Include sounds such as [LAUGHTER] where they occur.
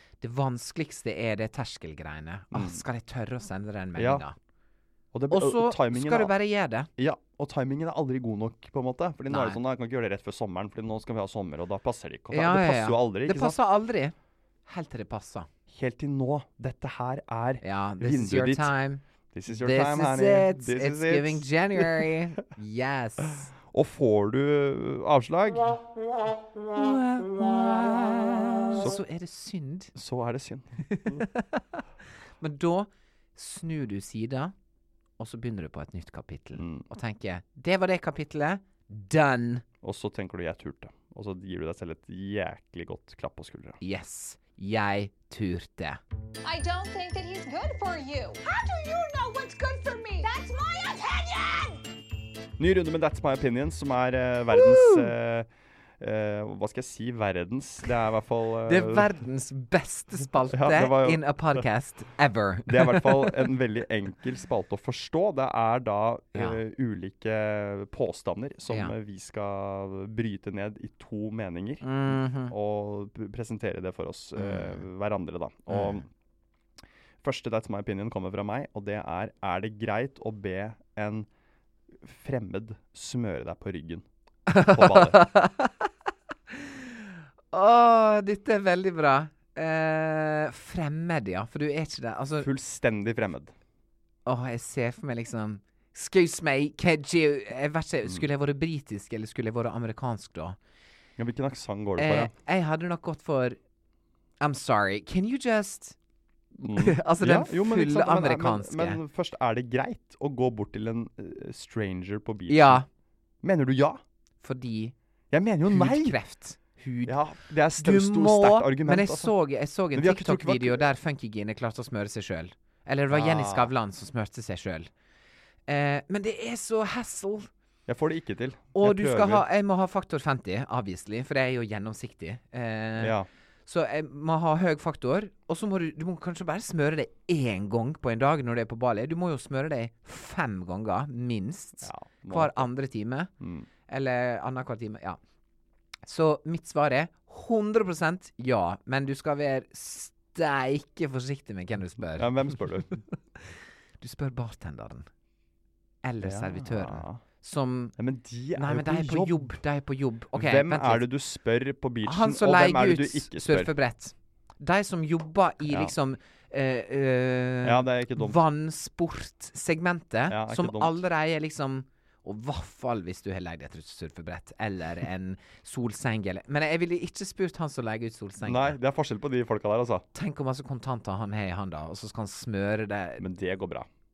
det vanskeligste er det terskelgreiene. Ah, skal jeg tørre å sende den Mm. Ja. meldinga? Og, det, Og så timingen skal er- du bare gjøre det. Ja, og timingen er aldri god nok, på en måte. Fordi nå er det Nei. sånn, jeg kan ikke gjøre det rett før sommeren, Fordi nå skal vi ha sommer, og da passer det ikke. Og da, Ja, det ja, passer ja. jo aldri, Det ikke sant? passer aldri. Helt til det passer. Helt til nå. Dette her er Ja, this Vinduet is your ditt. time. This is your This time, is honey. it. This It's is it. giving January. [LAUGHS] Yes. Og får du uh, avslag, Så er det synd. så er det synd. Men da snur du sida, og så begynner du på et nytt kapittel. Mm. Og tenker 'Det var det kapittelet. Done'. Og så tenker du 'jeg turte'. Og så gir du deg selv et jæklig godt klapp på skuldra. Yes. Jeg turte. I don't think that he's good for you. How do you know what's good for me? That's my opinion! Ny runde med That's My Opinion, som er eh, verdens eh, eh, Hva skal jeg si? Verdens. Det er i hvert fall eh, Det er verdens beste [LAUGHS] spalte Ja, det var jo- in a podcast ever. [LAUGHS] Det er i hvert fall en veldig enkel spalte å forstå. Det er da Ja. eh, ulike påstander som Ja. eh, vi skal bryte ned i to meninger. Mhm. Og p- presentere det for oss, eh, Mm. hverandre, da. Og første That's my opinion kommer fra meg, og det er Er det greit å be en fremmed smøre deg på ryggen på badet? Åh, dette er veldig bra. Eh, fremmed, ja. For du er ikke det. Altså, Fullstendig fremmed. åh, jeg ser for meg liksom Excuse me, could you jeg vet ikke, Skulle jeg vært britisk, eller skulle jeg vært amerikansk da? Ja, hvilken aksent går det for? Eh, Ja? jeg hadde nok gått for I'm sorry, can you just [LAUGHS] Mm. altså den jo, men ikke fulle sant, men- men- amerikanske. Men, men først, er det greit å gå bort til en eh, stranger på bilen? Ja, Mener du ja? fordi Jeg mener jo nei! hudkreft. Hud Ja, det er st Du st må sterkt argument. Men jeg altså. så, jeg så en Men vi har ikke trukket- TikTok-video der Funkygine klarte å smøre seg sjøl. Eller det var Jenny Ah. Skavlan som smørte seg sjøl. Eh, men det er så hassle. Jeg får det ikke til. Og Jeg du skal prøver. ha Jeg må ha faktor 50, obviously, for det er jo gjennomsiktig. Eh, Ja. Så jeg må ha høy faktor. Og så må du Du må kanskje bare smøre deg én gang på en dag når du er på Bali. Du må jo smøre deg fem ganger, minst. ja må- Hver andre time. Mm. Eller annenhver time. Ja. Så mitt svar er 100 ja, men du skal være steike forsiktig med hvem du spør. ja, Hvem spør [LAUGHS] du? Du spør bartenderen. Eller servitøren. Ja. Som Nei, men de er Nei, jo men de er på jobb. De er på jobb. OK, hvem vent er litt. det du spør på beachen, Han som og hvem er leier det du ut ikke spør? surfebrett. De som jobber i Ja. liksom eh, eh, Ja, det er ikke dumt. vannsportsegmentet, Ja, er ikke som dumt. allerede er liksom Og i hvert fall hvis du har leid etter et surfebrett eller en solseng. Eller, men jeg ville ikke spurt han som leier ut solseng. Nei, det er forskjell på de folka der, altså. Tenk hvor masse kontanter han har i handa, og så skal han smøre det Men det går bra.